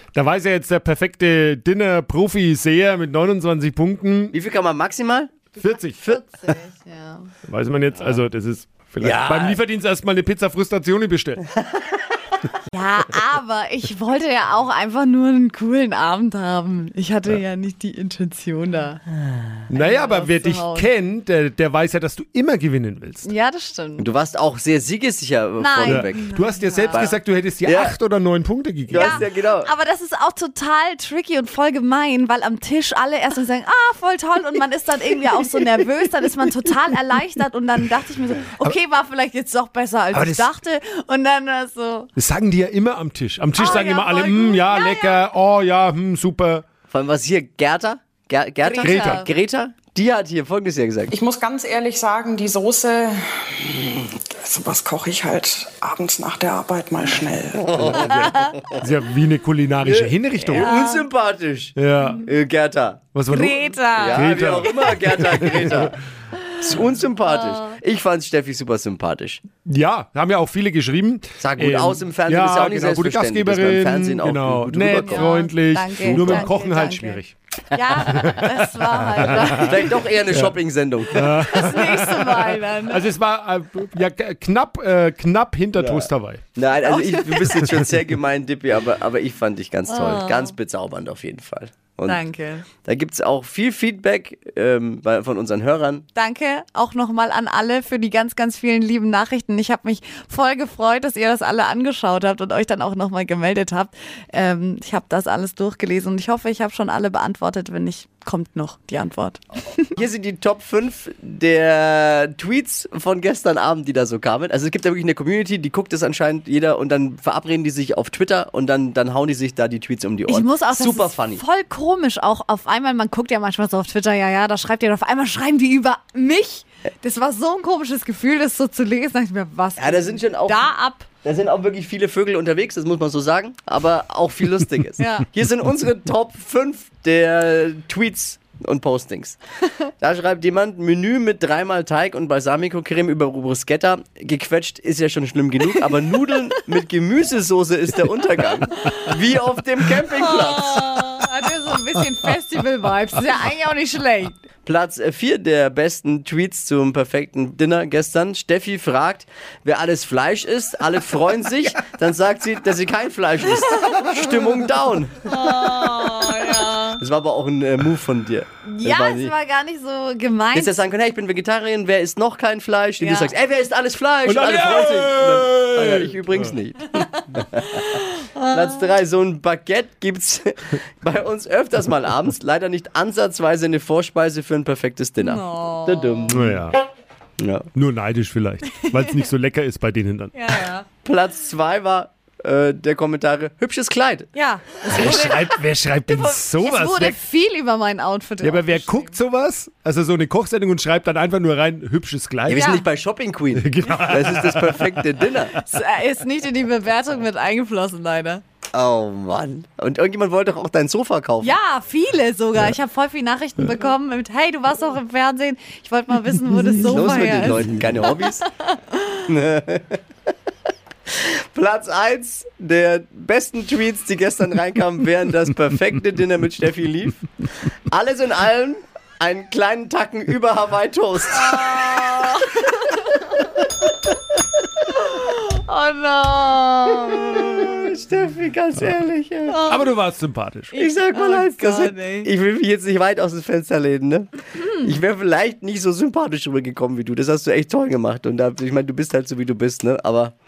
Da weiß ja jetzt der perfekte Dinner-Profi-Seher mit 29 Punkten. Wie viel kann man maximal? 40. 40, ja. Weiß man jetzt, also das ist vielleicht Ja. beim Lieferdienst erstmal eine Pizza Frustrationi bestellen. Ja, aber ich wollte ja auch einfach nur einen coolen Abend haben. Ich hatte ja, nicht die Intention da. naja, aber wer dich rauszuhauen. kennt, der, der weiß ja, dass du immer gewinnen willst. Ja, das stimmt. Und du warst auch sehr siegessicher äh, Nein. vorneweg. Du hast ja selbst gesagt, du hättest dir Ja. acht oder neun Punkte gegeben. Ja, genau, Aber das ist auch total tricky und voll gemein, weil am Tisch alle erstmal sagen, ah, voll toll und man ist dann irgendwie auch so nervös, dann ist man total erleichtert und dann dachte ich mir so, okay, war vielleicht jetzt doch besser, als Aber ich das- dachte und dann war es so, Das sagen die ja immer am Tisch. Am Tisch Ah, sagen ja, immer alle, voll "Mm, gut. ja, Ja, lecker, oh ja, hm, super. Vor allem was hier, Gerda? Ger Gerda? Greta. Greta? Die hat hier folgendes ja gesagt. Ich muss ganz ehrlich sagen, die Soße, sowas koche ich halt abends nach der Arbeit mal schnell. Das ist ja wie eine kulinarische Hinrichtung. Ja. Unsympathisch. Ja. Äh, Gerda. Was war los? Greta. Ja, wie Greta. auch immer, Gerda, Greta. Ist unsympathisch. Ich fand Steffi super sympathisch. Ja, haben ja auch viele geschrieben. Ähm, Sah gut aus im Fernsehen, ja, ist ja auch nicht genau, gute selbstverständlich, dass Gastgeberin, man im Fernsehen auch genau, gut nett, rüberkommt. freundlich, Ja, danke, nur danke, beim Kochen halt danke. schwierig. ja, das war halt Vielleicht doch eher eine Shopping-Sendung. das nächste Mal dann. Also es war äh, ja, k- knapp, äh, knapp hinter Toast Hawaii. Nein, also ich, du bist jetzt schon sehr gemein, Dippy, aber, aber ich fand dich ganz toll. Oh. Ganz bezaubernd auf jeden Fall. Und Danke. Da gibt es auch viel Feedback ähm, bei- von unseren Hörern. Danke auch nochmal an alle für die ganz, ganz vielen lieben Nachrichten. Ich habe mich voll gefreut, dass ihr das alle angeschaut habt und euch dann auch nochmal gemeldet habt. Ähm, ich habe das alles durchgelesen und ich hoffe, ich habe schon alle beantwortet. Wenn nicht, kommt noch die Antwort. Hier sind die Top 5 der Tweets von gestern Abend, die da so kamen. Also es gibt da wirklich eine Community, die guckt es anscheinend jeder und dann verabreden die sich auf Twitter und dann, dann hauen die sich da die Tweets um die Ohren. Ich muss auch das Super ist funny. voll komisch auch auf einmal, man guckt ja manchmal so auf Twitter, ja, ja, da schreibt ihr auf einmal schreiben die über mich. Das war so ein komisches Gefühl, das so zu lesen. Da dachte ich mir, was Ja, da sind schon auch- da ab. Da sind auch wirklich viele Vögel unterwegs, das muss man so sagen, aber auch viel Lustiges. Ja. Hier sind unsere Top 5 der Tweets und Postings. Da schreibt jemand, Menü mit dreimal Teig und Balsamico-Creme über Bruschetta. Gequetscht ist ja schon schlimm genug, aber Nudeln mit Gemüsesoße ist der Untergang. Wie auf dem Campingplatz. Ah, Hat ja so ein bisschen Festival-Vibes. Ist ja eigentlich auch nicht schlecht. Platz 4 der besten Tweets zum perfekten Dinner gestern. Steffi fragt, wer alles Fleisch isst. Alle freuen sich. Dann sagt sie, dass sie kein Fleisch isst. Stimmung down. Das war aber auch ein äh, Move von dir. Das Ja, es nicht- war gar nicht so gemeint. Jetzt ja sagen können, hey, ich bin Vegetarierin, wer isst noch kein Fleisch? Und Ja. du sagst, ey, wer isst alles Fleisch? Und, alle alle, freuen sich. Und dann, "Ah ja, ich übrigens nicht. Platz 3, so ein Baguette gibt's bei uns öfters mal abends. Leider nicht ansatzweise eine Vorspeise für ein perfektes Dinner. Dadum. Naja, Ja. nur neidisch vielleicht, weil es nicht so lecker ist bei denen dann. ja, ja. Platz 2 war äh, der Kommentare, hübsches Kleid. Ja, Wer schreibt, wer schreibt denn es sowas? wurde Wer, viel über mein Outfit. ja, aber wer aufgeschrieben. guckt sowas? Also so eine Kochsendung und schreibt dann einfach nur rein, hübsches Ja, Kleid. wir Ja. sind nicht bei Shopping Queen. Das ist das perfekte Dinner. Es, äh, Ist nicht in die Bewertung mit eingeflossen, leider. Oh Mann. Und irgendjemand wollte doch auch dein Sofa kaufen. Ja, viele sogar. Ich habe voll viele Nachrichten bekommen mit, hey, du warst doch im Fernsehen. Ich wollte mal wissen, wo das Los Sofa mit her den ist. Leuten, keine Hobbys. Platz 1 der besten Tweets, die gestern reinkamen, wären das perfekte Dinner mit Steffi lief. Alles in allem einen kleinen Tacken über Hawaii Toast. Oh no. Steffi, ganz ehrlich. ey. Aber du warst sympathisch. Ich sag mal eins, das Oh Gott, hätt- ey. Hm. ich will mich jetzt nicht weit aus dem Fenster lehnen, ne? Ich wäre vielleicht nicht so sympathisch rübergekommen wie du. Das hast du echt toll gemacht. Und da, ich meine, du bist halt so wie du bist, ne? Aber,